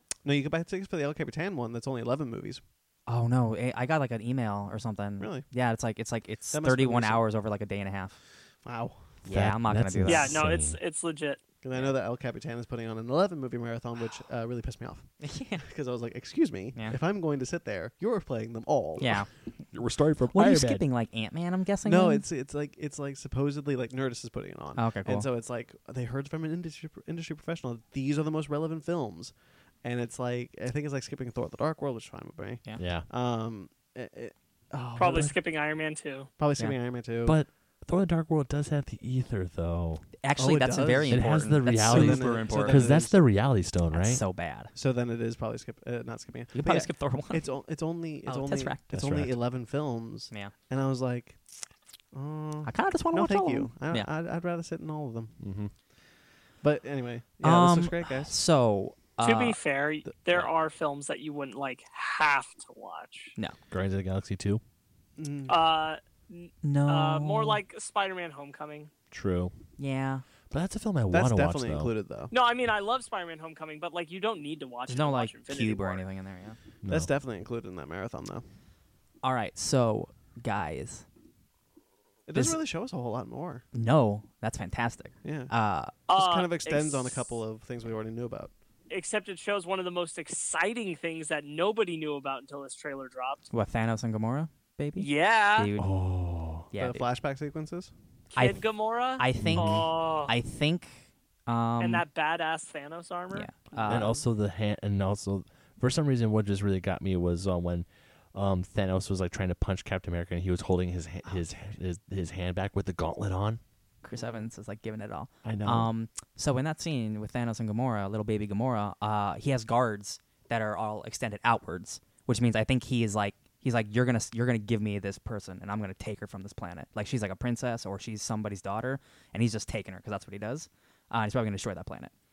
no, you could buy tickets for the El Capitan one. That's only 11 movies. Oh no, I I got like an email or something. Really? Yeah, it's like it's like it's That must be 31 recent. hours over like a day and a half. Wow. Yeah, I'm not gonna that's do that. Yeah, That's no, it's insane. it's legit. Because I know that El Capitan is putting on an 11 movie marathon, which uh, really pissed me off. yeah. Because I was like, excuse me, Yeah. if I'm going to sit there, you're playing them all. Yeah. we're starting from What are you Iron Man. skipping? Like Ant Man, I'm guessing. No, then? it's it's like it's like supposedly like Nerdist is putting it on. Oh, okay, cool. And so it's like they heard from an industry industry professional. These are the most relevant films, and it's like I think it's like skipping Thor: The Dark World, which is fine with me. Yeah. Yeah, Um, it, it- oh, what Probably was I- skipping Iron Man 2. probably skipping Iron Man too. but Thor: The Dark World does have the ether though, Actually, Oh. it that's does? very It important. has the That's reality- So then super it- important. so because that's the reality stone, That's right? so bad. So then it is probably skip, uh, not skipping. It. You could But probably yeah, skip Thor one. It's o- it's only it's Oh, only Tesseract. it's Tesseract. only eleven films, yeah, and I was like, oh, I kind of just want to no, watch thank all of you. them. I don't, Yeah. I'd, I'd rather sit in all of them. mm-hmm. But anyway, yeah, this Um, was great, guys. So to uh, be fair, y- there yeah. are films that you wouldn't like have to watch. Guardians of the Galaxy two. Mm. Uh, No. uh, Oh. more like Spider-Man: Homecoming. True, yeah, but that's a film I want That's to watch definitely though. included though. No, I mean I love Spider-Man: Homecoming, but like you don't need to watch. there's it no to like watch Infinity cube or War. anything in there. Yeah. No. That's definitely included in that marathon though. All right, so guys, It doesn't This- really show us a whole lot more. no, that's fantastic. Yeah. Uh, Just Uh, kind of extends on a ex- couple of things we already knew about. Except it shows one of the most exciting things that nobody knew about until this trailer dropped. what Thanos and Gamora, baby? Yeah, Dude, Oh, yeah, the dude. flashback sequences. I Kid Gamora. I think, Oh, I think, um, and that badass Thanos armor. yeah, uh, and also the hand, and also for some reason, what just really got me was uh, when um, Thanos was like trying to punch Captain America, and he was holding his ha- his, his his hand back with the gauntlet on. Chris Evans is like giving it all. I know. Um, so in that scene with Thanos and Gamora, little baby Gamora, uh, he has guards that are all extended outwards, which means I think he is like he's like you're gonna you're gonna give me this person and I'm gonna take her from this planet. Like she's like a princess or she's somebody's daughter, and he's just taking her because that's what he does. Uh, and he's probably gonna destroy that planet.